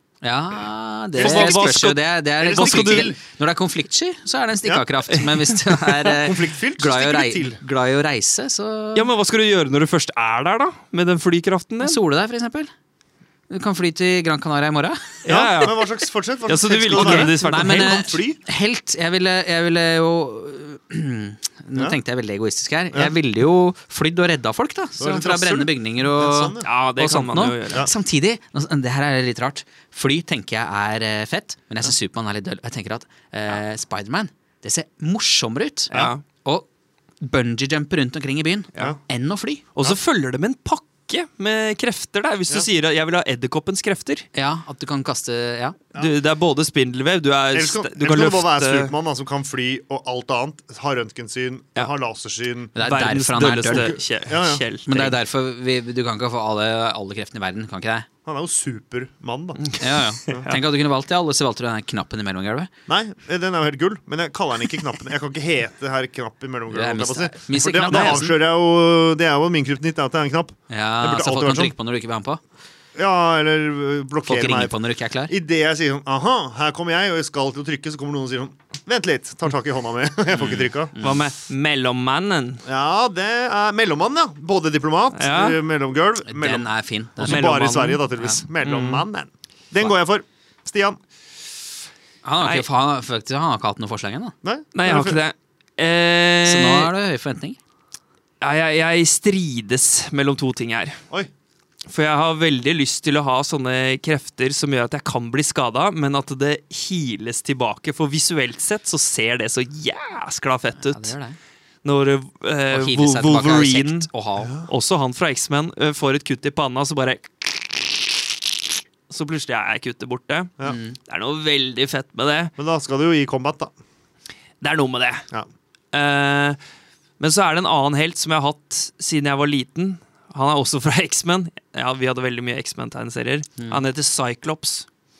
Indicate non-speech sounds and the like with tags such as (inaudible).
Ja, det Hva- hva spørs skal- jo. Det, er- det er Eller hva skal du- konfliktsky. Når det er konfliktsky, så er det en stikkeavkraft. Men hvis (laughs) du er eh, Konfliktfylt, så glad i, å stikker rei du til. glad i å reise, så Ja, Men hva skal du gjøre når du først er der, da? Med den flykraften din? sole deg, for eksempel. Du kan fly til Gran Canaria i morgen. Ja, ja. Men hva slags fortsett? Hva Ja, så du slags vil skal ikke det være? nødvendigvis vært Nei, en men, eh, helt? Kan fly? Helt Jeg ville, jeg ville jo (clears throat) Nå Ja. tenkte jeg veldig egoistisk her. Ja. Jeg ville jo flydd og redda folk, da. Så litt fra rasshøl. brennende bygninger Det er og, sånn, Ja, det og kan sånt man jo noe. gjøre. Samtidig, nå- det her er litt rart. Fly tenker jeg er eh, fett, men jeg syns Supermann er litt døll. Jeg tenker at eh, Spiderman, det ser morsommere ut. Ja. Og bungee-jumpe rundt omkring i byen Ja. enn å fly. Og så følger det med en pakke med krefter der, hvis du sier at 'jeg vil ha edderkoppens krefter'. Ja, at du kan kaste Ja. Du, det er både spindelvev, du, er, Ellers kan, st- du ellers kan kan det bare være løfte Supermann da, som kan fly og alt annet. Ha røntgensyn, Ja. ha Men lasersyn. det er verdens derfor han er dølleste døll. Kje- Ja, ja. Kjell. Men det er derfor vi, du kan ikke få alle, alle kreftene i verden. Kan ikke det? Han er jo Supermann, da. Ja, ja. Tenk at du kunne valgt det, alle, så valgte du den her knappen i mellomgulvet. Nei, den er jo helt gull, men jeg kaller den ikke knappen. Jeg kan ikke hete herr Knapp i mellomgulvet. Det er holdt jeg på å si. Mr. For det- Knapp, Da det er avslører jeg jo Det er jo min kryptonitt, det er at det er en knapp. Det Ja, så burde alltid folk kan vært sånn. trykke på når du ikke vil ha den på. Ja, eller øh, Folk blokkerer ringer meg. på når du ikke er klar. Idet jeg sier sånn Aha, her kommer jeg, og jeg skal til å trykke, så kommer noen og sier sånn Vent litt. Tar tak i hånda mi. (laughs) Jeg får ikke trykka. Mm. Hva med mellommannen? Ja, det er mellommann, ja. Både diplomat, Ja. øh, mellomgulv mellom, Den er altså fin. Den er Også fin. bare Mellommannen. i Sverige, da, tydeligvis. Mm. Mellommannen. Den går jeg for. Stian. Han har Nei. ikke, han, har- faktisk, han har ikke hatt noe forslag ennå. Nei, Nei, jeg har ikke det. Eh, Så nå er det høye forventninger. ja, jeg, jeg strides mellom to ting her. Oi. For jeg har veldig lyst til å ha sånne krefter som gjør at jeg kan bli skada, men at det hiles tilbake. For visuelt sett så ser det så jæskla fett Ja, det ut. gjør det. Når eh, Å Wo- hile seg tilbake er jo Wolverine, kjekt å ha. også han fra X-Men, eh, får et kutt i panna, så bare Så plutselig er kuttet borte. Ja. Mm. Det er noe veldig fett med det. Men da skal du jo i combat, da. Det er noe med det. Ja. Eh, men så er det en annen helt som jeg har hatt siden jeg var liten. Han er også fra (laughs) X-Men. Ja, vi hadde veldig mye X-Men-tegneserier. Han heter Cyclops.